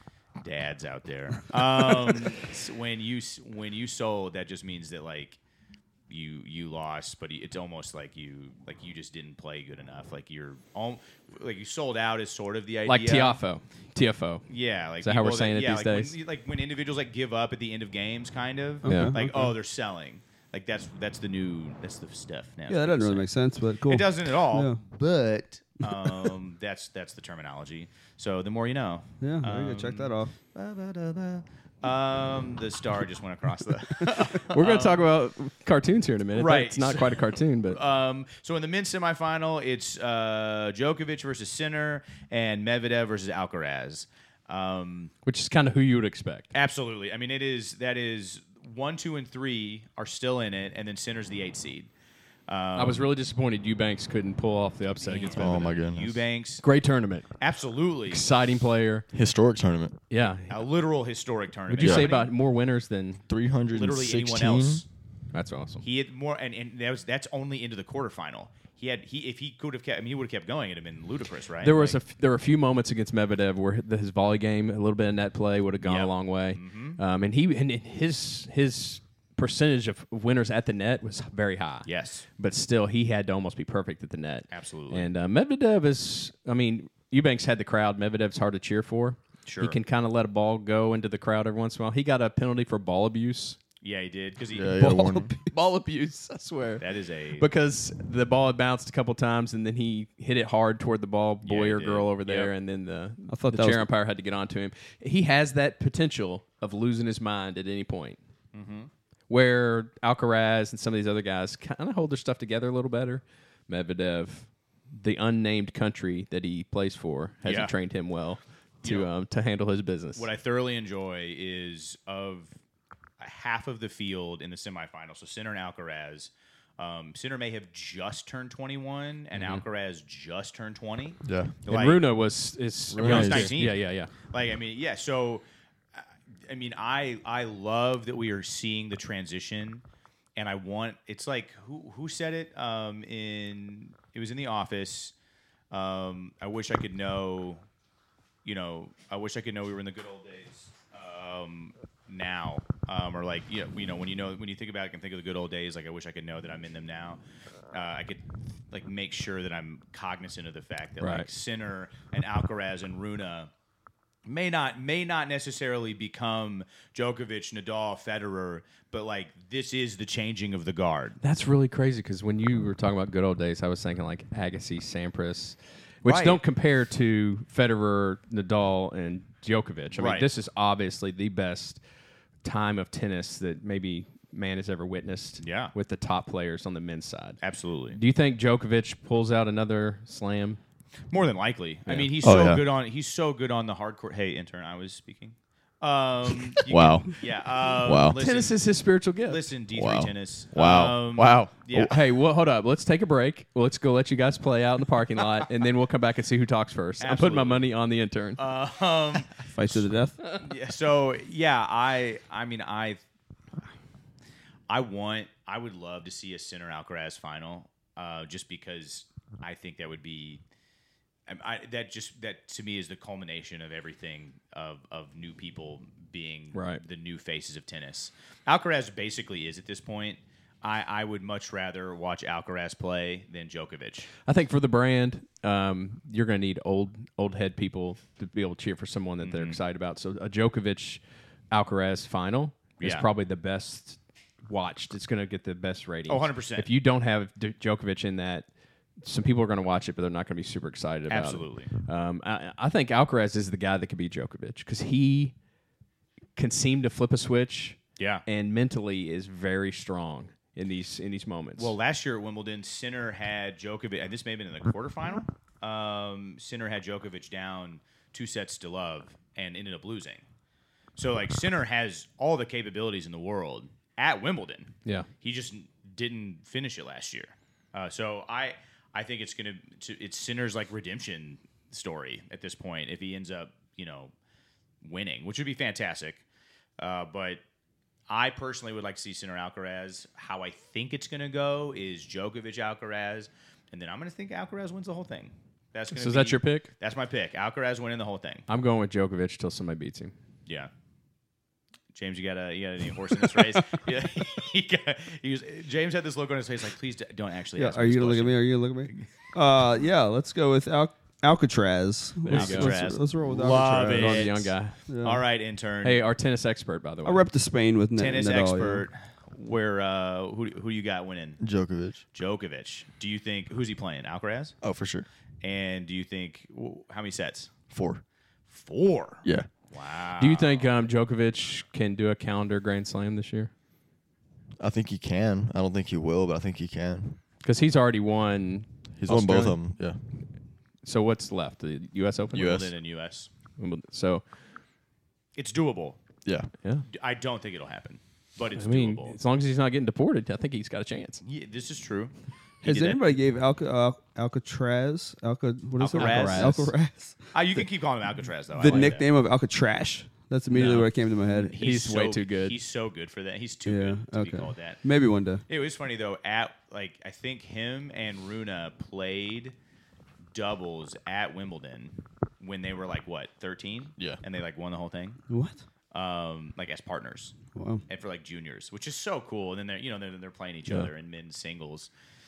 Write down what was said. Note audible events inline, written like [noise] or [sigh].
dads out there. Um, s- when you s- when you sold, that just means that like you you lost, but it's almost like you like you just didn't play good enough. Like you're all like you sold out is sort of the idea. Like Tiafo. [laughs] Tiafo. Yeah, like that how we're people saying it yeah, these like days? When, like when individuals like give up at the end of games, kind of. Yeah. Like oh, they're selling. Like that's that's the new that's the stuff now. Yeah, that doesn't really make sense, but cool. It doesn't at all. Yeah. But um, [laughs] that's that's the terminology. So the more you know. Yeah, there you go. Check that off. Um, the star just went across the. [laughs] We're going to talk about cartoons here in a minute. Um, right. It's not quite a [laughs] cartoon, but Um, so in the men's semifinal, it's uh, Djokovic versus Sinner and Medvedev versus Alcaraz. Um, which is kind of who you would expect. Absolutely. I mean, it is that is one, two, and three are still in it, and then Sinner's the eight seed. Um, I was really disappointed Eubanks couldn't pull off the upset against Oh Medvedev. my goodness. Eubanks. Great tournament. Absolutely, Exciting player. Historic tournament. Yeah. a literal historic tournament. Would you How say many- about more winners than Three hundred and literally anyone sixteen. else? That's awesome. He had more, and, and that was that's only into the quarterfinal. He had he if he could have kept, I mean, he would have kept going. It'd have been ludicrous, right? There was a Like, f- there were a few moments against Medvedev where his his volley game, a little bit of net play, would have gone Yep. a long way. Um, and he and his his percentage of winners at the net was very high. yes. but still he had to almost be perfect at the net. Absolutely. And uh, Medvedev is, I mean, Eubanks had the crowd. Medvedev's hard to cheer for. Sure. he can kind of let a ball go into the crowd every once in a while. He got a penalty for ball abuse. Yeah, he did because he. Yeah, yeah, warning. ball abuse, I [laughs] swear. That is a. because the ball had bounced a couple times and then he hit it hard toward the ball, Yeah, boy he or did. girl over there, Yep. and then the, I thought the that chair was- umpire had to get onto him. He has that potential of losing his mind at any point. Mm-hmm. Where Alcaraz and some of these other guys kind of hold their stuff together a little better. Medvedev, the unnamed country that he plays for, hasn't Yeah. trained him well to Yeah. um, to handle his business. What I thoroughly enjoy is of half of the field in the semifinal. So Sinner and Alcaraz. Um, Sinner may have just turned 21, and Mm-hmm. Alcaraz just turned 20. Yeah. and Like- Runa was is Rune was yeah, 19. Yeah, yeah, yeah. Like I mean, yeah. So, I- I mean, I I love that we are seeing the transition, and I want. It's like who who said it? Um, in it was in the office. Um, I wish I could know. You know, I wish I could know we were in the good old days. Um, now, um, or like you know, you know, when you know when you think about it, I can think of the good old days. Like I wish I could know that I'm in them now. Uh, I could like make sure that I'm cognizant of the fact that like Right. Sinner and Alcaraz and Runa may not may not necessarily become Djokovic, Nadal, Federer, but like this is the changing of the guard. That's really crazy because when you were talking about good old days, I was thinking like Agassi, Sampras, which Right. don't compare to Federer, Nadal, and Djokovic. I mean, Right. this is obviously the best time of tennis that maybe man has ever witnessed. Yeah. with the top players on the men's side. Absolutely, Do you think Djokovic pulls out another slam? more than likely. I mean, he's Oh, so yeah. good on he's so good on the hardcore. Hey, intern, I was speaking. [laughs] Um, you Wow. can- yeah. Um, Wow. Listen, tennis is his spiritual gift. listen, D three Wow. tennis. Wow. Um, wow. Yeah. Hey, well, hold up. Let's take a break. Well, let's go let you guys play out in the [laughs] parking lot, and then we'll come back and see who talks first. I'm putting my Absolutely. money on the intern. [laughs] Um, Fight to the death. yeah, so yeah, I I mean I I want I would love to see a Sinner Alcaraz final, uh, just because I think that would be um, I, I, that just that to me is the culmination of everything of of new people being Right. the new faces of tennis. Alcaraz basically is at this point. I, I would much rather watch Alcaraz play than Djokovic. I think for the brand, um, you're going to need old old head people to be able to cheer for someone that Mm-hmm. they're excited about. So a Djokovic Alcaraz final is Yeah. probably the best watched. It's going to get the best ratings. Oh, 100%. If you don't have D- Djokovic in that, some people are going to watch it, but they're not going to be super excited about Absolutely. it. Absolutely. Um, I, I think Alcaraz is the guy that could be Djokovic because he can seem to flip a switch Yeah. and mentally is very strong in these in these moments. Well, last year at Wimbledon, Sinner had Djokovic, and this may have been in the quarterfinal. Um, Sinner had Djokovic down two sets to love and ended up losing. So, like, Sinner has all the capabilities in the world at Wimbledon. yeah. He just didn't finish it last year. Uh, so I, I think it's gonna to, it's Sinner's like redemption story at this point if he ends up you know winning, which would be fantastic. Uh, but I personally would like to see Sinner Alcaraz. How I think it's gonna go is Djokovic Alcaraz, and then I'm gonna think Alcaraz wins the whole thing. That's gonna So is be- that your pick? That's my pick. Alcaraz winning the whole thing. I'm going with Djokovic till somebody beats him. Yeah. James, you got a you got any horse in this [laughs] race? Yeah, he got, he was, James had this look on his face, like, please d- don't actually. Yeah, ask me are this you gonna look at question." me? Are you gonna look at me? Uh, yeah. Let's go with Al- Alcatraz. Let's, you go. Let's, let's roll with Love Alcatraz. it. Going to the young guy. All right, intern. Hey, our tennis expert, by the way. I rep to Spain with N- tennis Nadal, yeah. expert. Where uh, who who you got winning? Djokovic. Djokovic. Do you think who's he playing? Alcaraz. Oh, for sure. And do you think wh- how many sets? Four. Four. Yeah. Wow. do you think um, Djokovic can do a calendar Grand Slam this year? I think he can. I don't think he will, but I think he can. Because he's already won. He's won both Australia. of them. Yeah. So what's left? The U.S. Open. US. Wimbledon and U.S. Wimbledon. So It's doable. Yeah. yeah, D- I don't think it'll happen, but it's I mean, doable. as long as he's not getting deported, I think he's got a chance. Yeah, this is true. He Has did that. anybody gave Alca, uh, Alcatraz? Alca, what is Alcaraz. [laughs] it? Alcaraz. Ah, you can keep calling him Alcatraz though. I The like that. nickname of Alcatraz. That's immediately what came to my head. He's way too good. He's so good for that. He's too yeah. good to be Okay. called that. Maybe one day. It was funny though. At like I think him and Runa played doubles at Wimbledon when they were like what thirteen? Yeah. and they like won the whole thing. What? Um, like as partners. Wow. And for like juniors, which is so cool. And then they're you know they're, they're playing each other in men's singles